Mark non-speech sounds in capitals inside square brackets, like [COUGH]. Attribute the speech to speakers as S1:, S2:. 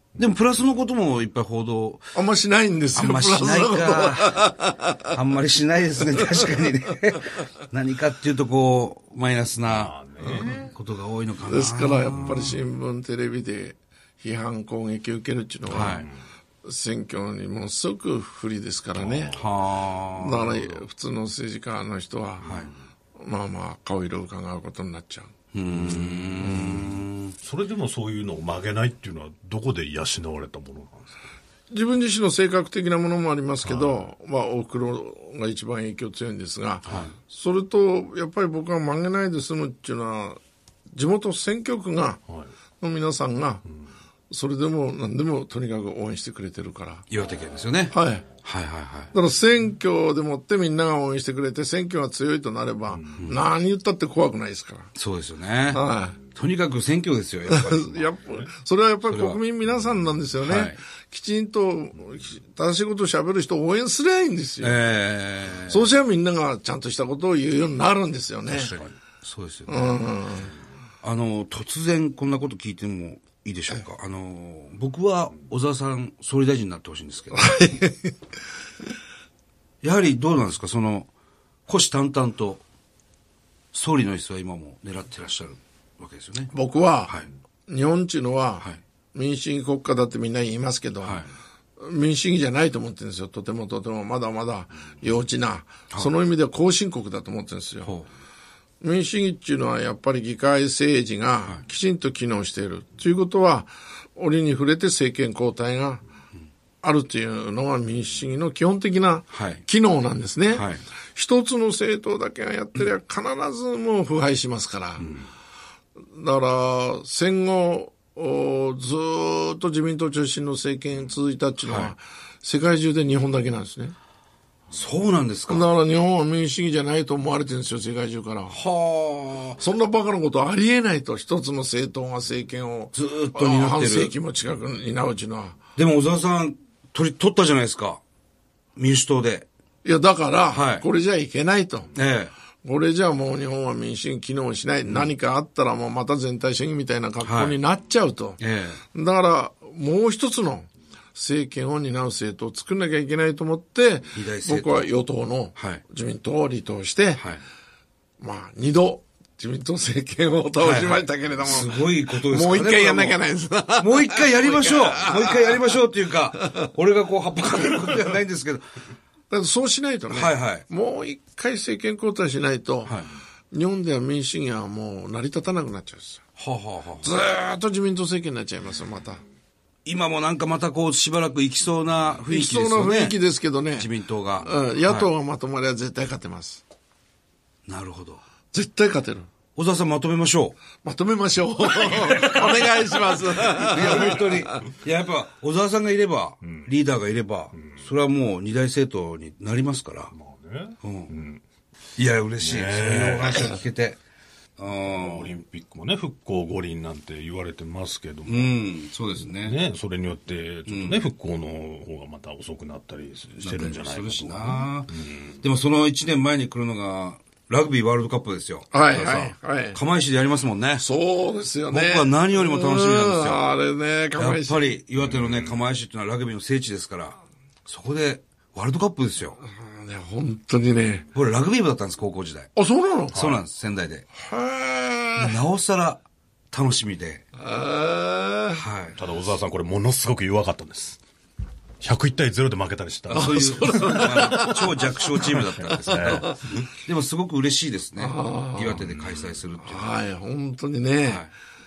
S1: でもプラスのこともいっぱい報道。
S2: あんましないんですよ、
S1: あんましない
S2: プラスのことは
S1: か。あんまりしないです
S2: [LAUGHS]
S1: ね、確かにね。何かっていうとこう、マイナスなことが多いのかな。
S2: ですからやっぱり新聞、テレビで批判、攻撃を受けるっていうのは、
S1: はい
S2: 選挙にものすごく不利ですからね。だ
S1: はあ。
S2: から普通の政治家の人は、まあまあ顔色を伺うことになっちゃう。
S3: それでもそういうのを曲げないっていうのは、どこで養われたものなんですか
S2: 自分自身の性格的なものもありますけど、まあ、大黒が一番影響強いんですが、それと、やっぱり僕は曲げないで済むっていうのは、地元選挙区が、
S3: はい
S2: の皆さんが、それでも何でもとにかく応援してくれてるから。
S1: 岩手県ですよね。はい
S2: はい。
S1: はいはい。
S2: だから選挙でもってみんなが応援してくれて、選挙が強いとなれば、何言ったって怖くないですか
S1: そうですよね
S2: ら。。は
S1: とにかく選挙ですよ、
S2: [LAUGHS]
S1: やっぱり。
S2: い。やっぱ、それはやっぱり
S1: れは
S2: 国民皆さんなんですよね。
S1: はい
S2: きちんと正しいことを喋る人を応援すりゃいいんですよ。
S1: ええ
S2: そうすればみんながちゃんとしたことを言うようになるんですよね。
S1: 確かに。そうですよね。あの、突然こんなこと聞いてもいいでしょうか。あの、僕は小沢さん、総理大臣になってほしいんですけど。 [LAUGHS] やはりどうなんですかその、虎視眈々と、総理の椅子は今も狙ってらっしゃるわけですよね。
S2: 僕は、
S1: はい
S2: 日本っていうのは、
S1: はい
S2: 民主主義国家だってみんな言いますけど、
S1: はい
S2: 民主主義じゃないと思ってるんですよ。とてもとてもまだまだ幼稚な、その意味では後進国だと思ってるんですよ。
S1: ほ
S2: 民主主義っていうのはやっぱり議会政治がきちんと機能している。ということは、折に触れて政権交代があるというのが民主主義の基本的な
S1: はい
S2: 機能なんですね。
S1: はい
S2: 一つの政党だけがやってりゃ必ずもう腐敗しますから。だから、戦後、おずーっと自民党中心の政権続いたっていうのは、世界中で日本だけなんですね。
S1: うそうなんですか
S2: だから日本は民主主義じゃないと思われてるんですよ、世界中から。
S1: はあ。
S2: そんなバカなことありえないと、一つの政党が政権を。
S1: ずーっと担ってる
S2: あ半世紀も近く担うちのは。
S1: でも小沢さん、取り、取ったじゃないですか。民主党で。
S2: いや、だから、
S1: はい
S2: これじゃいけないと。
S1: ええ
S2: これじゃあもう日本は民主主義機能しない、何かあったらもうまた全体主義みたいな格好になっちゃうと。
S1: え
S2: だから、もう一つの政権を担う政党を作んなきゃいけないと思って
S1: 二大、政党
S2: 僕は与党の
S1: はい
S2: 自民党を離党して、
S1: はい。
S2: まあ、二度、自民党政権を倒しましたけれども、
S1: すごいことです
S2: も
S1: から
S2: う
S1: ね
S2: 一回やんなきゃいけないです。
S1: [LAUGHS] もう一回やりましょうも
S2: [LAUGHS]
S1: う一回やりましょうっていうか、俺がこう、葉っぱかけることではないんですけど、
S2: だからそうしないとね、
S1: はいはい
S2: もう一回政権交代しないと、
S1: は
S2: 日本では民主主義はもう成り立たなくなっちゃうんですよ。
S1: はあはあはあ
S2: ずーっと自民党政権になっちゃいますよ、また。
S1: 今もなんかまたこう、しばらく行きそうな雰囲
S2: 理
S1: 気で
S2: 想
S1: すよ
S2: な
S1: ね。
S2: 雰囲気ですけどね、
S1: 自民党が。
S2: うん、野党
S1: は
S2: がまとまりは絶対勝てます。
S1: いなるほど。
S2: 絶対勝てる。
S1: 小沢さんまとめましょ
S2: まとめましょう。お [LAUGHS] 願いします。
S1: う。いや、本当に。いや、やっぱ、小沢さんがいれば、リーダーがいれば、それはもう二大政党になりますから。うんいや、嬉しい。そういうお話を聞けて。うん
S3: オリンピックもね、復興五輪なんて言われてますけども、
S1: うん、そうですね。
S3: ね、それによって、ちょっとね、復興の方がまた遅くなったりしてるんじゃないか
S1: す
S3: と
S1: るしな、でもその1年前に来るのが、ラグビーワールドカップですよ。
S2: はい
S1: さ
S2: はいはい。
S1: 釜石でやりますもんね。
S2: そうですよね。
S1: 僕は何よりも楽しみなんですよ
S2: うあれね、
S1: や
S2: 釜
S1: っ
S2: 石。
S1: ぱり岩手のね、釜石っていうのはラグビーの聖地ですから、そこでワールドカップですよ。
S2: うんね本当にね。
S1: これラグビー部だったんです、高校時代。
S2: あ、そうなの
S1: そうなんです、仙台で。
S2: へ
S1: なおさら楽しみで。
S2: ー
S1: はい。
S3: ただ小沢さん、これものすごく弱かったんです。101対0で負けたりした。
S1: そういう、あの超弱小チームだったんですけど、でもすごく嬉しいですね。岩手で開催するっていうのは。
S2: はい、本当にね、